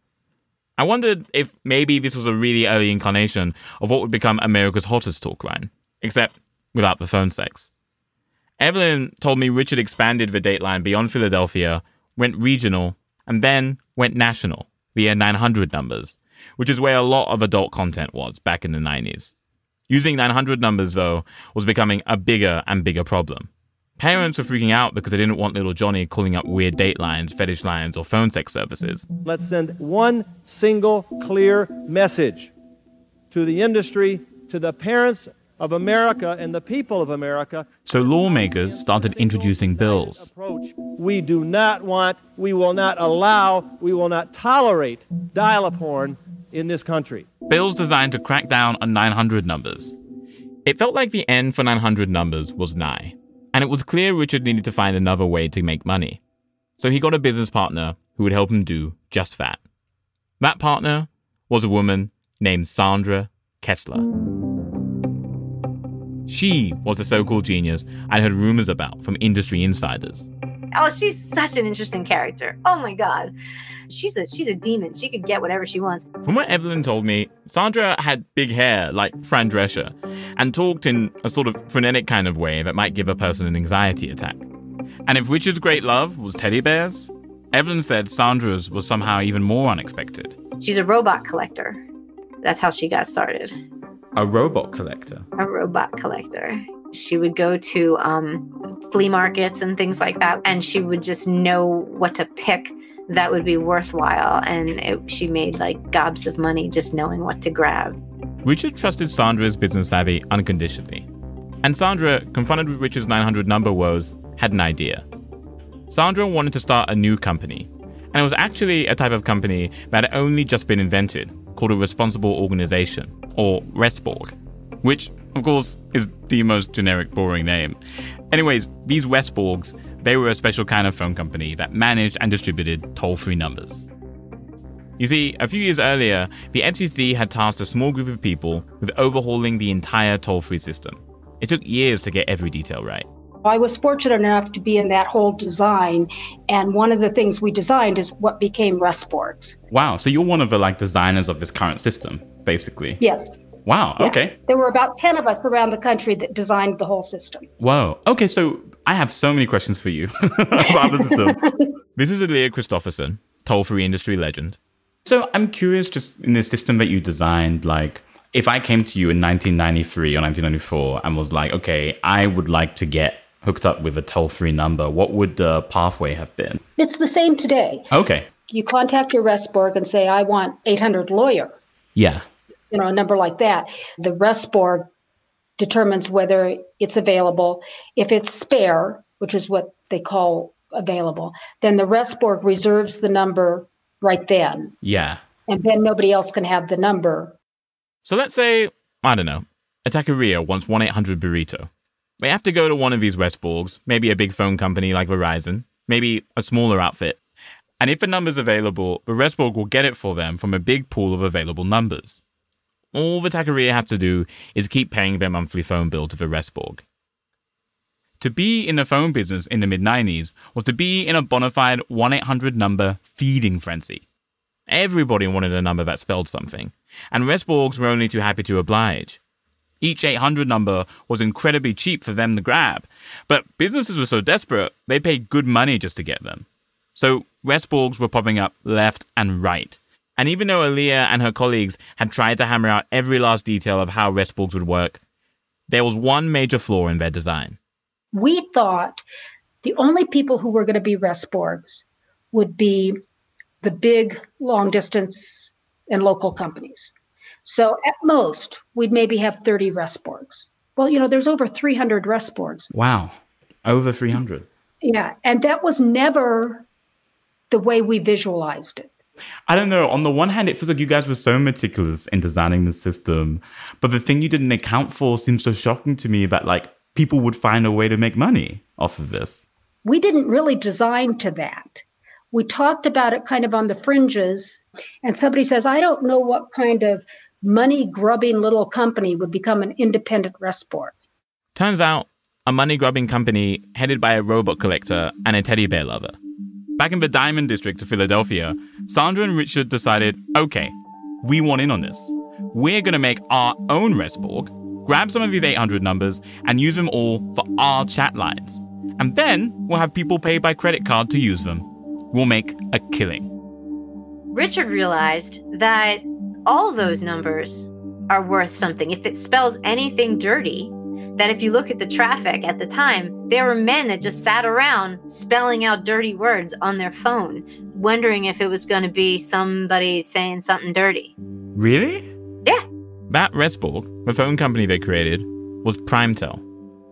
I wondered if maybe this was a really early incarnation of what would become America's hottest talk line, except without the phone sex. Evelyn told me Richard expanded the dateline beyond Philadelphia, went regional, and then went national via 900 numbers, which is where a lot of adult content was back in the 90s. Using 900 numbers, though, was becoming a bigger and bigger problem. Parents were freaking out because they didn't want little Johnny calling up weird date lines, fetish lines, or phone sex services. Let's send one single clear message to the industry, to the parents of America and the people of America. So lawmakers started introducing bills. Approach. We do not want, we will not allow, we will not tolerate dial up porn in this country. Bills designed to crack down on 900 numbers. It felt like the end for 900 numbers was nigh, and it was clear Richard needed to find another way to make money. So he got a business partner who would help him do just that. That partner was a woman named Sandra Kessler. She was a so called genius I heard rumors about from industry insiders. Oh, she's such an interesting character. Oh my god. She's a she's a demon. She could get whatever she wants. From what Evelyn told me, Sandra had big hair like Fran Drescher and talked in a sort of frenetic kind of way that might give a person an anxiety attack. And if Richard's great love was teddy bears, Evelyn said Sandra's was somehow even more unexpected. She's a robot collector. That's how she got started. A robot collector. A robot collector. She would go to um, flea markets and things like that, and she would just know what to pick that would be worthwhile. And it, she made like gobs of money just knowing what to grab. Richard trusted Sandra's business savvy unconditionally. And Sandra, confronted with Richard's 900 number woes, had an idea. Sandra wanted to start a new company, and it was actually a type of company that had only just been invented, called a responsible organization, or RESPORG, which, of course, is the most generic, boring name. Anyways, these RESPORGs, they were a special kind of phone company that managed and distributed toll-free numbers. You see, a few years earlier, the FCC had tasked a small group of people with overhauling the entire toll-free system. It took years to get every detail right. I was fortunate enough to be in that whole design, and one of the things we designed is what became RESPORGs. Wow, so you're one of the like designers of this current system, basically. Yes. Wow, Yeah. okay. There were about 10 of us around the country that designed the whole system. Whoa. Okay, so I have so many questions for you about the system. This is Aelea Christofferson, toll-free industry legend. So I'm curious, just in the system that you designed, like if I came to you in 1993 or 1994 and was like, okay, I would like to get hooked up with a toll-free number, what would the pathway have been? It's the same today. Okay. You contact your RESPORG and say, I want 800 lawyer, Yeah. You know, a number like that. The RESPORG determines whether it's available. If it's spare, which is what they call available, then the RESPORG reserves the number right then. Yeah. And then nobody else can have the number. So let's say, I don't know, a taqueria wants 1 800 burrito. They have to go to one of these RESPORGs, maybe a big phone company like Verizon, maybe a smaller outfit. And if a number's available, the RESPORG will get it for them from a big pool of available numbers. All the taqueria have to do is keep paying their monthly phone bill to the RESPORG. To be in the phone business in the mid 90s was to be in a bona fide 1 800 number feeding frenzy. Everybody wanted a number that spelled something, and RESPORGs were only too happy to oblige. Each 800 number was incredibly cheap for them to grab, but businesses were so desperate, they paid good money just to get them. So RESPORGs were popping up left and right. And even though Aelea and her colleagues had tried to hammer out every last detail of how RESPORGs would work, there was one major flaw in their design. We thought the only people who were going to be RESPORGs would be the big long distance and local companies. So at most, we'd maybe have 30 RESPORGs. Well, you know, there's over 300 RESPORGs. Wow. Over 300. Yeah. And that was never the way we visualized it. I don't know. On the one hand, it feels like you guys were so meticulous in designing the system, but the thing you didn't account for seems so shocking to me that like people would find a way to make money off of this. We didn't really design to that. We talked about it kind of on the fringes, and somebody says, I don't know what kind of money grubbing little company would become an independent RESPORG. Turns out, a money grubbing company headed by a robot collector and a teddy bear lover. Back in the Diamond District of Philadelphia, Sandra and Richard decided okay, we want in on this. We're going to make our own RESPORG, grab some of these 800 numbers, and use them all for our chat lines. And then we'll have people pay by credit card to use them. We'll make a killing. Richard realized that all those numbers are worth something. If it spells anything dirty, that if you look at the traffic at the time, there were men that just sat around spelling out dirty words on their phone, wondering if it was going to be somebody saying something dirty. Really? Yeah. That RESPORG, the phone company they created, was Primetel.